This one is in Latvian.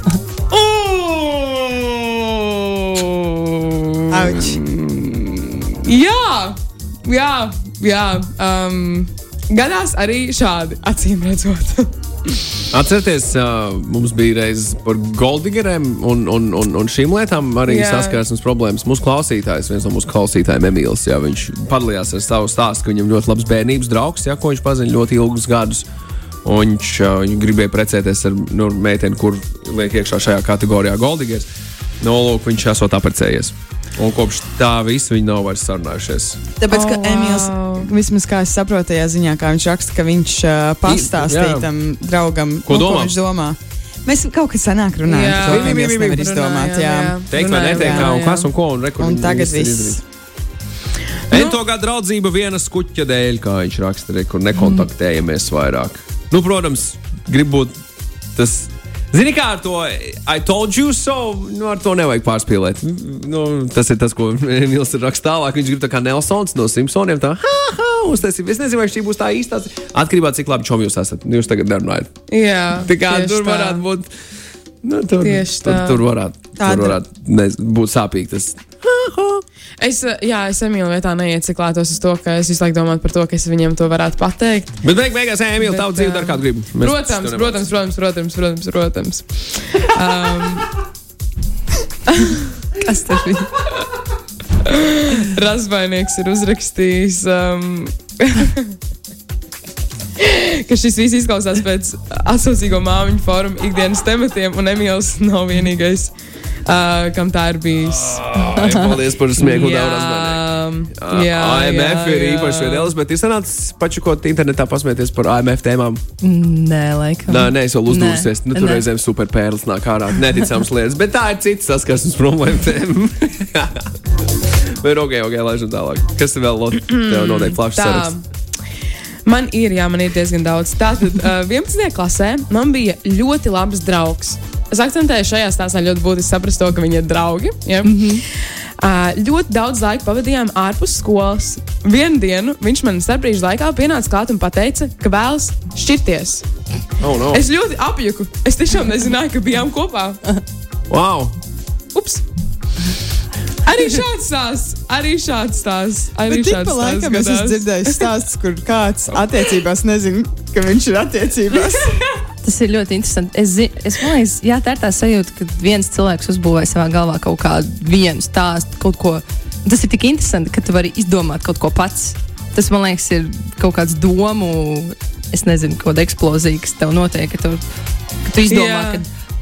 Auč. Jā, jā, jā. Um, gadās arī šādi, acīm redzot. Atcerieties, uh, mums bija reizes par goldigeriem un, un, un, un šīm lietām arī Jā. saskarsmes problēmas. Mūsu klausītājs, viens no mūsu klausītājiem, Emīls, jā, viņš padalījās ar savu stāstu, ka viņam ļoti labs bērnības draugs, jā, ko viņš pazina ļoti ilgus gadus. Un viņš uh, viņš gribēja precēties ar nu, meiteni, kur liek iekšā šajā kategorijā goldigers. No lūk, viņš esot apprecējies. Un kopš tā visa viņi nav vairs sarunājušies. Tāpēc, Oh, ka Emīls, wow. vismaz kā es saprotu, tajā ziņā, kā viņš raksta, ka viņš uh, pastāstīja jā. tam draugam, Ko nu, domā? viņš domā. Mēs kaut kā senāk runājām Jā. par to, ka Bija, bija, Emīls bija, nevar bija. izdomāt. Jā. Teikt, vai neteikt, jā, un kas un ko. Un, re, kur Un tagad ir viss. izdarīts. Ento gada draudzība viena skuķa dēļ, kā viņš raksta, re, kur nekontaktējamies vairāk. Nu, protams, gribu būt tas. Zini, kā ar to I told you so, nu, ar to nevajag pārspīlēt. Nu, tas ir tas, ko Nils ir rakstījis tālāk. Viņš grib tā kā Nelsons no Simpsoniem. Tā, ha, ha, uztaisīt. Es nezinu, vai šī būs tā īstā. Atkarībā no cik labi čom jūs esat. Jūs tagad nerunājat. Jā, Tā kā tur tā. varētu būt. Nu, tur, Tieši tur, tā. tur varētu, Tāda- tur varētu nez, būt sāpīgi. Tas. Es, uh, jā, es Emīlu vietā neieciklētos uz to, ka es visu laiku domāju par to, ka es viņam to varētu pateikt. Bet beig, beigās, Emīl, tavu dzīvi ā, dara kādu gribu. Protams, protams, protams, protams, protams, protams. Um, Kas tas bija? Razvainieks ir uzrakstījis, um, ka šis viss izklausās pēc atsaucīgo māmiņu fóruma ikdienas tematiem, un Emīls nav vienīgais, uh, kam tā ir bijis. Ai, Paldies par smieku. Jā, Jā, jā, AMF jā, ir jā. īpaši vielas, bet ir sanācis pačukot internetā pasmieties par AMF tēmām. Nē, laikam. Nē, nē, es vēl uzdūrusies. Nē, Nu, tur reizēm superpērlis nāk ārā. Neticams lietas, bet tā ir cits saskarsmes problēma tēma. Bet ok, ok, laižam tālāk. Kas tev vēl tev noteikti plašs saraksts? Man ir, jā, man ir diezgan daudz. Tātad, uh, 11. klasē man bija ļoti labs draugs. Es akcentēju šajā stāstā ļoti būtiski saprast to, ka viņi ir draugi. Ja? Mm -hmm. uh, ļoti daudz laika pavadījām ārpus skolas. Vienu dienu viņš man starpbrīža laikā pienāca klāt un teica, ka vēlas šķirties. Oh, no. Es ļoti apjuku. Es tiešām nezināju, ka bijām kopā. Wow! Ups! Arī šāds stāsts, arī šāds stāsts. Arī Bet šāds pa laikam stāsts es esmu dzirdējis stāstus, kur kāds attiecībās nezina, ka viņš ir attiecībās. Tas ir ļoti interesanti. Es, es domāju, jā, tā ir tā sajūta, ka viens cilvēks uzbūvē savā galvā kaut kādu vienu stāstu, kaut ko. Tas ir tik interesanti, ka tu vari izdomāt kaut ko pats. Tas man liekas, ir kaut kāds domu, es nezinu, kāda eksplozija, kas tev notiek. Ka tu, ka tu izdomā, Jā. ka